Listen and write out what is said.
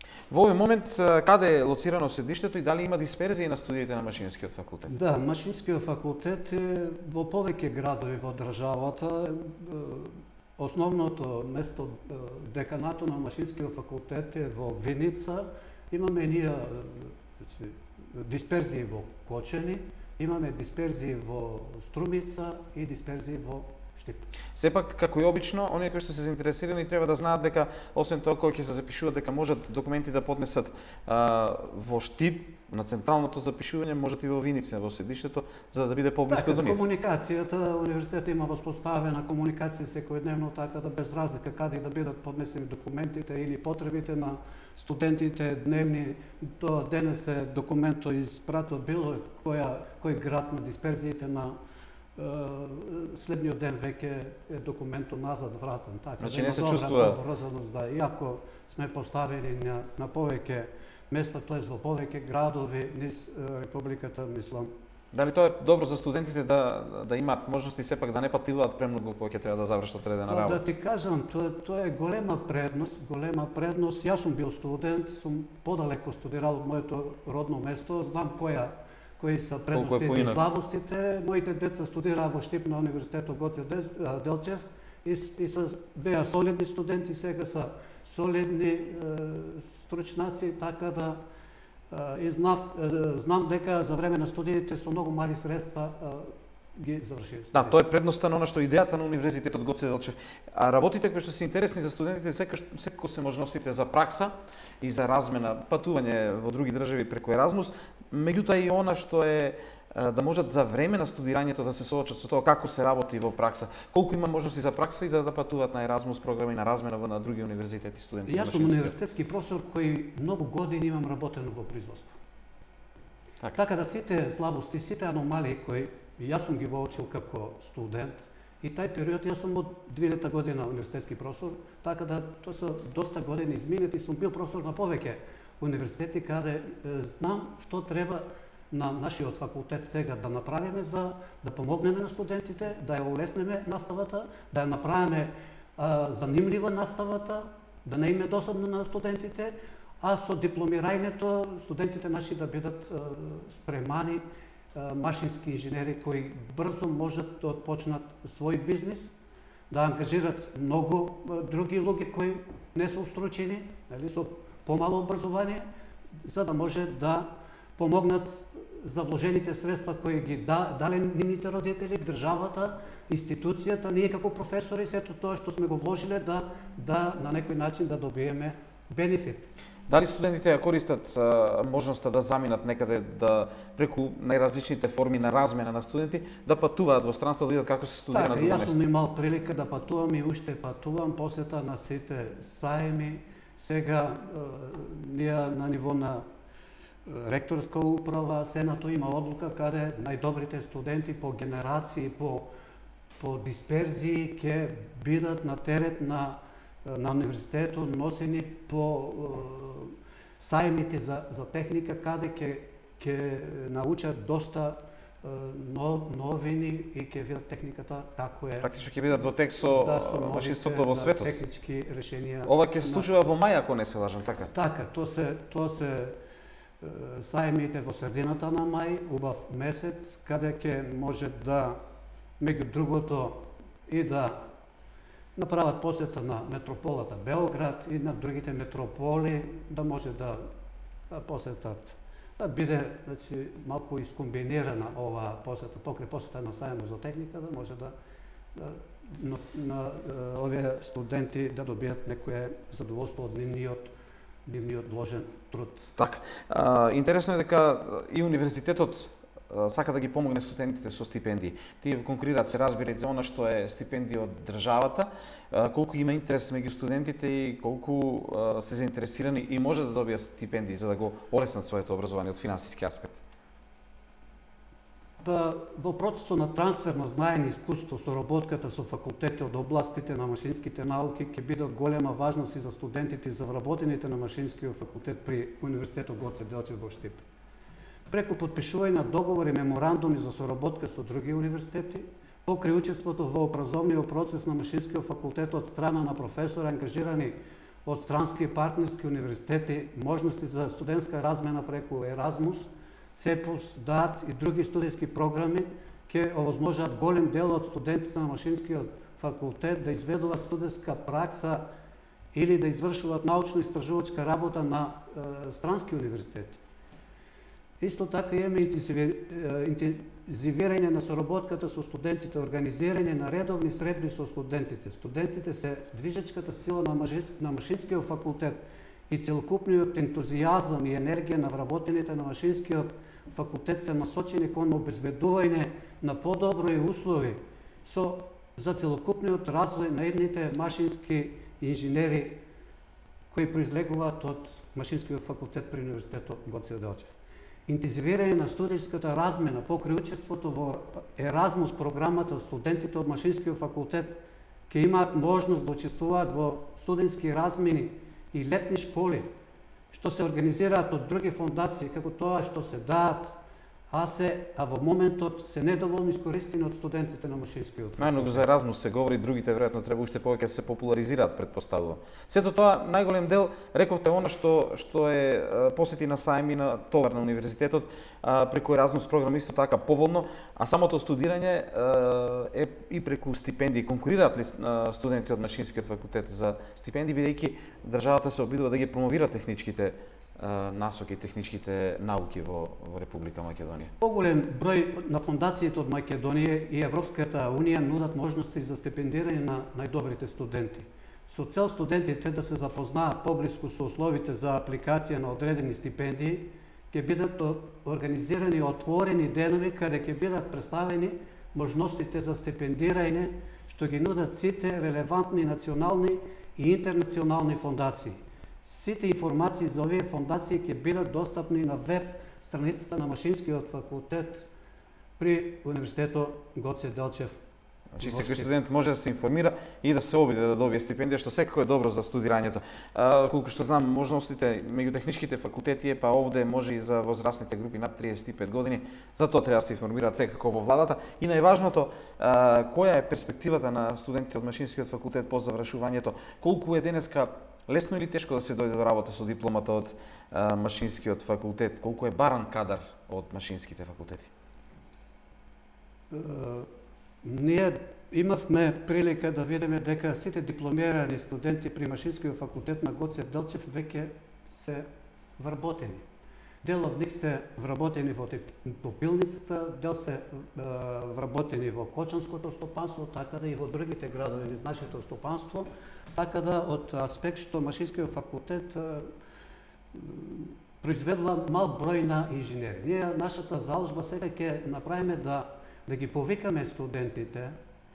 Во овој момент каде е лоцирано седиштето и дали има дисперзија на студиите на Машинскиот факултет? Да, Машинскиот факултет е во повеќе градови во државата. Основното место, деканато на Машинскиот факултет е во Виница. Имаме ние значи, дисперзии во Кочени, Имаме дисперзии во Струмица и дисперзии во Штип. Сепак, како и обично, оние кои што се заинтересирани треба да знаат дека освен тоа кои ќе се запишуваат дека можат документи да поднесат а, во Штип на централното запишување, можат и во Виница, во седиштето, за да биде поблиску така, до нив. комуникацијата, универзитетот има воспоставена комуникација секојдневно, така да без разлика каде да бидат поднесени документите или потребите на студентите дневни, тоа денес е документот испрати од било која кој град на дисперзиите на следниот ден веќе е документот назад вратен. Така, Значи, да не се чувствува- поврзаност, да, иако сме поставени на, на повеќе места, тоа во повеќе градови низ е, Републиката, мислам, Дали тоа е добро за студентите да да имаат можности сепак да не патуваат премногу кога ќе треба да завршат одредена Па да работа? ти кажам, тоа, тоа е голема предност, голема предност. Јас сум бил студент, сум подалеко студирал од моето родно место, знам која кои се предностите и слабостите. Моите деца студираа во Штип на Универзитетот Гоце Делчев и, и се беа солидни студенти, сега се солидни е, стручнаци, така да е, и знав, е, знам дека за време на студиите со многу мали средства е, ги завршија. Да, тоа е предноста на она што идејата на универзитетот Гоце Делчев. А работите кои што се интересни за студентите секој секако се можностите за пракса и за размена, патување во други држави преку Еразмус, меѓутоа и она што е да можат за време на студирањето да се соочат со тоа како се работи во пракса, колку има можности за пракса и за да патуваат на Еразмус програми на размена во на други универзитети студенти. Јас сум универзитетски професор кој многу години имам работено во производство. Така. Така да сите слабости, сите аномалии кои јас сум ги воочил како студент. И тај период јас сум од 2000 година универзитетски професор, така да тоа се доста години изминати, сум бил професор на повеќе универзитети каде е, знам што треба на нашиот факултет сега да направиме за да помогнеме на студентите, да ја улеснеме наставата, да ја направиме а, занимлива наставата, да не им е досадно на студентите, а со дипломирањето студентите наши да бидат а, спремани машински инженери кои брзо можат да отпочнат свој бизнис, да ангажират многу други луѓе кои не се устручени, нели, со помало образование, за да може да помогнат за вложените средства кои ги да, дале нивните родители, државата, институцијата, ние како професори, сето тоа што сме го вложиле да, да на некој начин да добиеме бенефит. Дали студентите ја користат можноста да заминат некаде да преку најразличните форми на размена на студенти да патуваат во странство да видат како се студира Така, на друго јас сум место? имал прилика да патувам и уште патувам посета на сите саеми. Сега ние на ниво на ректорска управа, Сенато има одлука каде најдобрите студенти по генерации, по по дисперзии ќе бидат на терет на на универзитетот носени по сајмите за за техника каде ќе ќе научат доста е, нов, новини и ќе видат техниката како е Практично ќе бидат во тек со да, со машинството во светот. технички решенија. Ова ќе се на- случува во мај ако не се лажам, така? Така, тоа се тоа се сајмите во средината на мај, убав месец, каде ќе може да меѓу другото и да направат посета на метрополата Белград и на другите метрополи, да може да, да посетат да биде значи, малку искомбинирана ова посета, покрај посета на сајмот за техника, да може да, да на, на овие студенти да добијат некое задоволство од нивниот нивниот вложен труд. Така. А, интересно е дека и универзитетот сака да ги помогне студентите со стипендии. Тие конкурираат се разбира за она што е стипендија од државата, колку има интерес меѓу студентите и колку се заинтересирани и може да добијат стипендии за да го олеснат своето образование од финансиски аспект. Да, во процесот на трансфер на знаење и искуство со работката со факултети од областите на машинските науки ќе биде од голема важност и за студентите и за вработените на машинскиот факултет при Универзитетот Гоце Делчев во Штип. Преку подпишување на договори и меморандуми за соработка со други универзитети, покрај учеството во образовниот процес на машинскиот факултет од страна на професори ангажирани од странски и партнерски универзитети, можности за студентска размена преку Еразмус, ЦЕПУС, ДАТ и други студиски програми ќе овозможат голем дел од студентите на машинскиот факултет да изведуваат студентска пракса или да извршуваат научно-истражувачка работа на е, странски универзитети. Исто така имаме е, интензивирање на соработката со студентите, организирање на редовни средби со студентите. Студентите се движечката сила на, на машинскиот факултет и целокупниот ентузијазам и енергија на вработените на машинскиот факултет се насочени кон обезбедување на подобро и услови со за целокупниот развој на едните машински инженери кои произлегуваат од Машинскиот факултет при Универзитетот Гоце Делчев. Интензивирање на студентската размена покрај учеството во Еразмус програмата студентите од Машинскиот факултет ќе имаат можност да учествуваат во студентски размени и летни школи, што се организираат од други фондации, како тоа што се даат а се а во моментот се недоволно искористени од студентите на Машинскиот факултет. Најмногу за Еразмус се говори, другите веројатно треба уште повеќе да се популаризираат, предпоставувам. Сето тоа најголем дел рековте она што што е посети на сајми на товар на универзитетот а, преку Еразмус програм исто така поволно, а самото студирање е и преку стипендии. Конкурираат ли студенти од Машинскиот факултет за стипендии бидејќи државата се обидува да ги промовира техничките насоки техничките науки во, во Република Македонија? Поголем број на фондациите од Македонија и Европската Унија нудат можности за стипендирање на најдобрите студенти. Со цел студентите да се запознаат поблиску со условите за апликација на одредени стипендии, ќе бидат организирани отворени денови каде ќе бидат представени можностите за стипендирање што ги нудат сите релевантни национални и интернационални фондации. Сите информации за овие фондации ќе бидат достапни на веб страницата на Машинскиот факултет при Универзитетот Гоце Делчев. Значи секој студент може да се информира и да се обиде да добие стипендија, што секако е добро за студирањето. А, колку што знам, можностите меѓу техничките факултети е па овде може и за возрастните групи над 35 години. За тоа треба да се информираат секако во владата. И најважното, а, која е перспективата на студентите од Машинскиот факултет по завршувањето? Колку е денеска Лесно или тешко да се дојде до работа со дипломата од а, машинскиот факултет? Колку е баран кадар од машинските факултети? Uh, ние имавме прилика да видиме дека сите дипломирани студенти при машинскиот факултет на Гоце Делчев веќе се вработени. Дел од нив се вработени во топилницата, дел се е, вработени во Кочанското стопанство, така да и во другите градови низ нашето стопанство, така да од аспект што Машинскиот факултет е, произведла мал број на инженери. Ние нашата заложба сега ќе направиме да да ги повикаме студентите